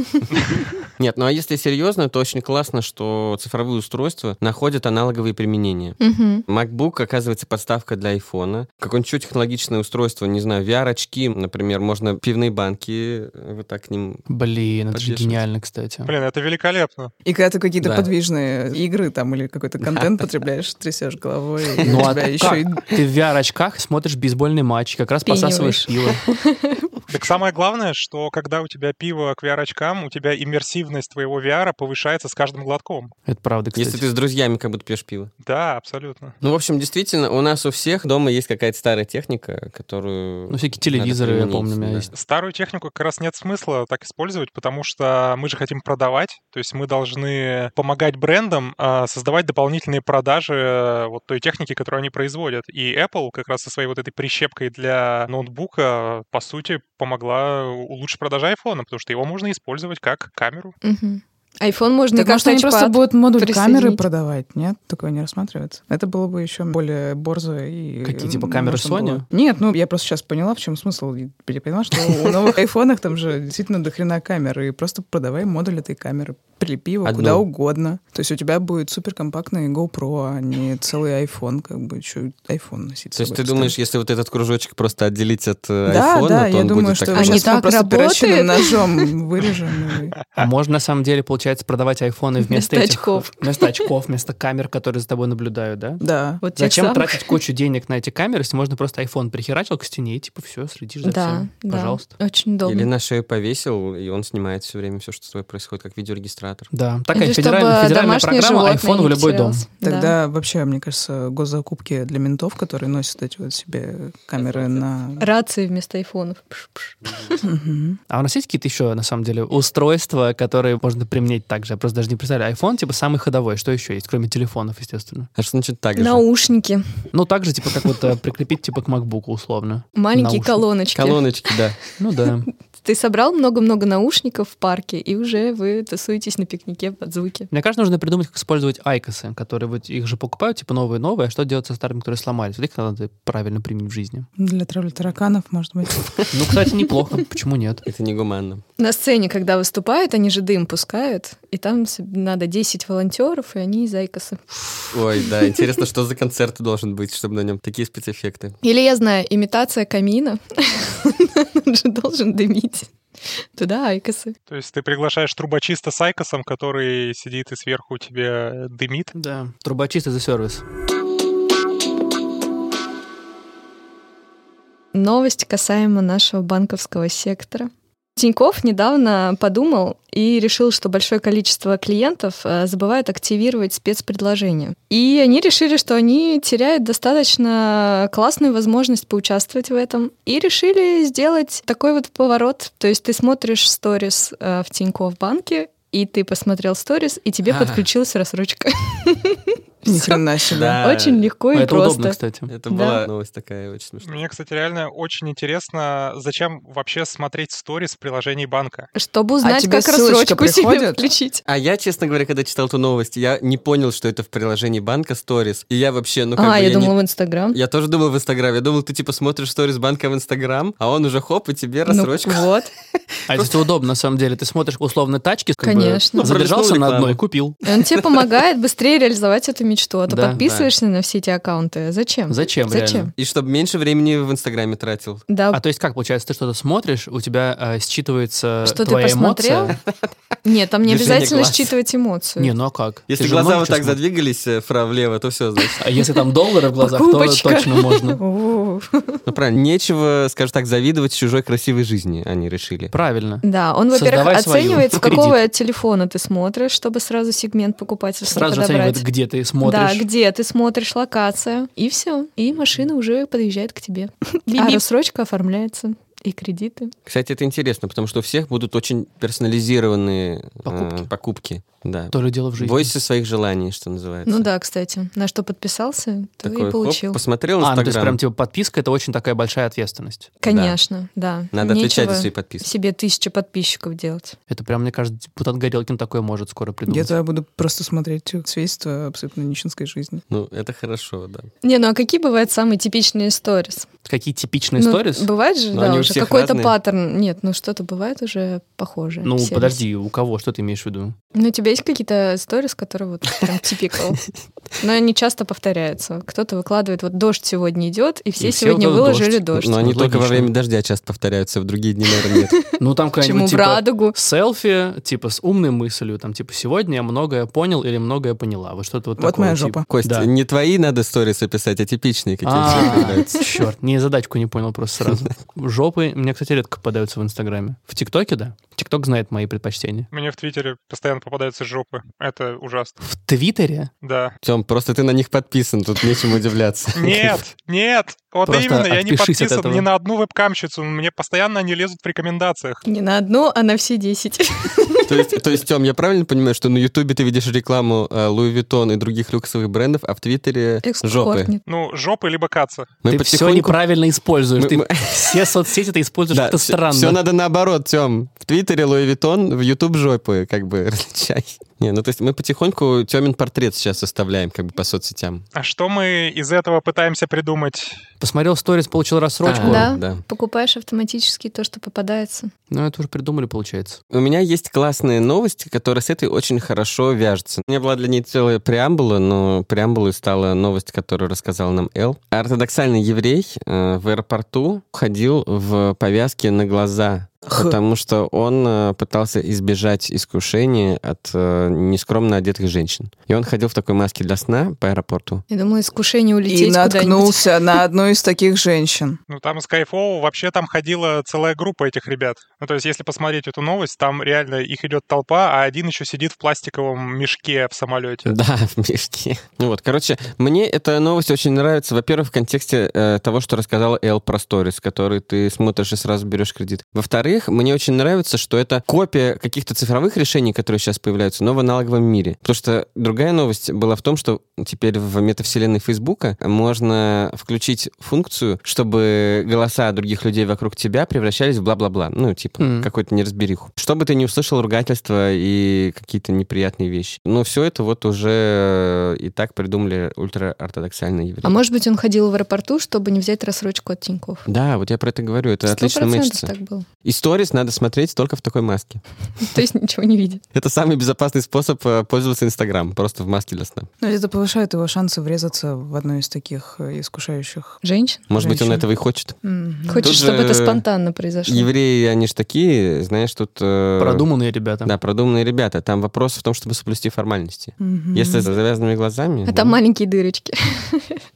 Нет, ну а если серьезно, то очень классно, что цифровые устройства находят аналоговые применения. Мгм. MacBook, оказывается, подставка для айфона. Какое-нибудь еще технологичное устройство, не знаю, VR-очки, например, можно пивные банки э, вот так к ним... Блин, это же Подвешивать. гениально, кстати. Блин, это великолепно. И когда ты какие-то Да. подвижные игры там или какой-то контент потребляешь, трясешь головой, и Ну у а тебя ты еще и как? Ты в VR-очках смотришь бейсбольный матч, как раз Пениваешь. посасываешь пиво. Так самое главное, что когда у тебя пиво к VR-очкам, у тебя иммерсивность твоего VR повышается с каждым глотком. Это правда, кстати. Если ты с друзьями как будто пьешь пиво. Да, абсолютно. Ну, в общем, действительно, у нас у всех дома есть какая-то старая техника, которую... Ну, всякие надо телевизоры, я применить, помню, у меня да. есть. Старую технику как раз нет смысла так использовать, потому что мы же хотим продавать, то есть мы должны помогать брендам а, создавать дополнительные продажи э, вот той техники, которую они производят. И Apple как раз со своей вот этой прищепкой для ноутбука, по сути, помогла улучшить продажи айфона, потому что его можно использовать как камеру. Мгм. Айфон можно и Так, как может, они просто тачпад. будут модуль камеры присоединить. продавать, нет? Такое не рассматривается. Это было бы еще более борзо и... Какие, типа, м, камеры можно Sony? было. Нет, ну, я просто сейчас поняла, в чем смысл. И Я поняла, что у новых айфонах там же действительно дохрена камер, и просто продавай модуль этой камеры. Прилепи его Одну. куда угодно. То есть у тебя будет суперкомпактный GoPro, а не целый iPhone, как бы еще iPhone носить. с То есть ты собой думаешь, постоянно. если вот этот кружочек просто отделить от э, да, айфона, да, то я он думаю, будет что так... его А не сейчас мы так просто перочинным работает? ножом вырежем. и- А можно, на самом деле, получается, продавать айфоны вместо Вместо этих... очков. Вместо очков, вместо камер, которые за тобой наблюдают, да? Да. Вот тех Зачем самых. тратить кучу денег на эти камеры, если можно просто iPhone прихерачил к стене и типа все, следишь за Да, всем. да. Пожалуйста. Очень Или удобно. на шею повесил, и он снимает все время все, что с тобой происходит, как видеорегистратор. Да, такая Или федеральная, чтобы федеральная домашнее программа животное iPhone в не любой дом. потерялось. Да. Тогда вообще, мне кажется, госзакупки для ментов, которые носят эти вот себе камеры на... Рации вместо айфонов. Пш-пш. Мгм. А у нас есть какие-то еще, на самом деле, устройства, которые можно применять также? Я просто даже не представляю. iPhone, типа, самый ходовой. Что еще есть, кроме телефонов, естественно? А что значит так же? Наушники. Ну, также, типа, как вот э, прикрепить, типа, к MacBook, условно. Маленькие Наушники. колоночки. Колоночки, да. Ну, да. Ты собрал много-много наушников в парке, и уже вы тусуетесь на пикнике под звуки. Мне кажется, нужно придумать, как использовать айкосы, которые вот их же покупают, типа, новые-новые, а что делать со старыми, которые сломались? Вот их надо правильно применить в жизни. Для травли тараканов, может быть. Ну, кстати, неплохо. Почему нет? Это негуманно. На сцене, когда выступают, они же дым пускают, и там с- надо 10 волонтеров, и они из Айкоса. Ой, да, интересно, что за концерт должен быть, чтобы на нем такие спецэффекты. Или я знаю, имитация камина. Он же должен дымить. Туда Айкосы. То есть ты приглашаешь трубочиста с Айкосом, который сидит и сверху тебе дымит. Да. Трубочисты за сервис. Новость касаемо нашего банковского сектора. Тиньков недавно подумал и решил, что большое количество клиентов э, забывает активировать спецпредложения. И они решили, что они теряют достаточно классную возможность поучаствовать в этом. И решили сделать такой вот поворот. То есть ты смотришь сторис э, в Тинькофф банке, и ты посмотрел сторис, и тебе А. подключилась рассрочка. Ни хрена себе. Да. Очень легко и А Это удобно, просто. кстати. А, Это Да. была новость такая очень смешная. Мне, кстати, реально очень интересно, зачем вообще смотреть сторис в приложении банка. Чтобы узнать, А тебе как ссылочка рассрочку себе приходит? включить. А я, честно говоря, когда читал эту новость, я не понял, что это в приложении банка Stories. И я вообще, ну как бы А, я не- думала в Инстаграм. Я тоже думал в Инстаграм. Я думал, ты типа смотришь сторис банка в Инстаграм, а он уже хоп, и тебе рассрочку. Ну, вот. А это всё удобно, на самом деле. Ты смотришь условно тачки, как бы, Конечно. Ну, задержался пролистнул на рекламу. одной, купил. И Он тебе помогает быстрее реализовать эту мечту, а то Да, подписываешься на все эти аккаунты. Зачем? Зачем, реально? Зачем? И чтобы меньше времени в Инстаграме тратил. Да, А то есть как получается, ты что-то смотришь, у тебя э, считывается Что ты твоя посмотрел? эмоция? нет, там не Движение обязательно глаз. считывать эмоцию. Не, ну а как? Если Ты же глаза много вот чего так смотришь. задвигались э, вправо-влево, то все, значит. А если там доллары в глазах, то Покупочка. точно можно. О. Ну, правильно, нечего, скажем так, завидовать чужой красивой жизни, они решили. Правильно. Да, он, во-первых, Создавай свою. оценивает, с Кредит. какого телефона ты смотришь, чтобы сразу сегмент покупательства Сразу же оценивают, подобрать. где ты Да, смотришь. где ты смотришь локация, и все. И машина уже подъезжает к тебе. А рассрочка оформляется, и кредиты. Кстати, это интересно, потому что у всех будут очень персонализированные э, Покупки. покупки. Да. То ли дело в жизни. Бойся своих желаний, что называется. Ну да, кстати, на что подписался, то Такой, и хоп, получил. посмотрел А, ну Инстаграм. то есть прям типа подписка — это очень такая большая ответственность. Конечно, да. Надо отвечать Нечего за свои подписки. себе тысячи подписчиков делать. Это прям, мне кажется, депутат Горелкин такое может скоро придумать. Я-то буду просто смотреть свидетельство абсолютно нищенской жизни. Ну, это хорошо, да. Не, ну а какие бывают самые типичные сторис? Какие типичные Ну, сторис? Бывает же, Но да, они у уже всех какой-то разные. паттерн. Нет, ну что-то бывает уже похожее. Ну, Все подожди, у кого? Что ты имеешь в виду? Ну, у тебя есть какие-то сторис, которые вот прям типикал? Но они часто повторяются. Кто-то выкладывает, вот дождь сегодня идет, и все И все сегодня вот выложили дождь. дождь. Но они Ну, только во логично. время дождя часто повторяются, в другие дни, наверное, нет. Ну, там Почему какая-нибудь в типа, радугу? селфи, типа, с умной мыслью, там, типа, сегодня я многое понял или многое поняла. Вот что-то вот Вот такого моя типа. жопа. Костя, Да. не твои надо сторисы писать, а типичные А. какие-то. Черт, не задачку не понял просто сразу. Жопы мне, кстати, редко попадаются в Инстаграме. В ТикТоке, да? ТикТок знает мои предпочтения. Мне в Твиттере постоянно попадаются жопы. Это ужасно. В Твиттере? Да. Тем, просто ты на них подписан, тут нечем удивляться. Нет, нет, вот Просто именно, я не отпишись от подписан этого. ни на одну вебкамщицу, мне постоянно они лезут в рекомендациях. Не на одну, а на все десять. То есть, то есть, Тем, я правильно понимаю, что на Ютубе ты видишь рекламу э, Louis Vuitton и других люксовых брендов, а в Твиттере жопы? Экскортник. Ну, жопы либо каца. Мы ты все потихоньку- неправильно используешь. Мы- ты мы- все соцсети ты используешь Да, как-то все, странно. все надо наоборот, Тем. В Твиттере Луи Витон, в Ютуб жопы, как бы, различай. Не, ну то есть мы потихоньку Темин портрет сейчас составляем, как бы, по соцсетям. А что мы из этого пытаемся придумать? Посмотрел сторис, получил рассрочку. А, Да. да. Покупаешь автоматически то, что попадается. Ну, это уже придумали, получается. У меня есть классные новости, которые с этой очень хорошо вяжутся. У меня была для ней целая преамбула, но преамбулой стала новость, которую рассказал нам Эл. Ортодоксальный еврей э, в аэропорту ходил в повязке на глаза, Х. потому что он э, пытался избежать искушения от э, нескромно одетых женщин. И он ходил в такой маске для сна по аэропорту. Я думала, искушение улететь И куда-нибудь. наткнулся на одну из таких женщин. Ну, там из Skyfall вообще там ходила целая группа этих ребят. Ну, то есть, если посмотреть эту новость, там реально их идет толпа, а один еще сидит в пластиковом мешке в самолете. Да, в мешке. Ну вот, короче, мне эта новость очень нравится, во-первых, в контексте э, того, что рассказала Эл про сторис, который ты смотришь и сразу берешь кредит. Во-вторых, мне очень нравится, что это копия каких-то цифровых решений, которые сейчас появляются, но в аналоговом мире. Потому что другая новость была в том, что теперь в метавселенной Фейсбука можно включить функцию, чтобы голоса других людей вокруг тебя превращались в бла-бла-бла. Ну, типа, Мгм. какой-то неразбериху. Чтобы ты не услышал ругательства и какие-то неприятные вещи. Но все это вот уже э, и так придумали ультраортодоксальные евреи. А может быть, он ходил в аэропорту, чтобы не взять рассрочку от Тинькофф? Да, вот я про это говорю, это отлично процентов мэчится. так было. И сторис надо смотреть только в такой маске. То есть ничего не видит. Это самый безопасный способ э, пользоваться Инстаграм, просто в маске для сна. Но Ну, это повышает его шансы врезаться в одну из таких э, искушающих. Женщин? Может быть, он Женщина. этого и хочет. Хочешь, Тут же чтобы это спонтанно произошло? Евреи, они же такие, знаешь, тут... э, Продуманные ребята. Да, продуманные ребята. Там вопрос в том, чтобы соблюсти формальности. Мгм. Если с завязанными глазами... А ну, там маленькие дырочки.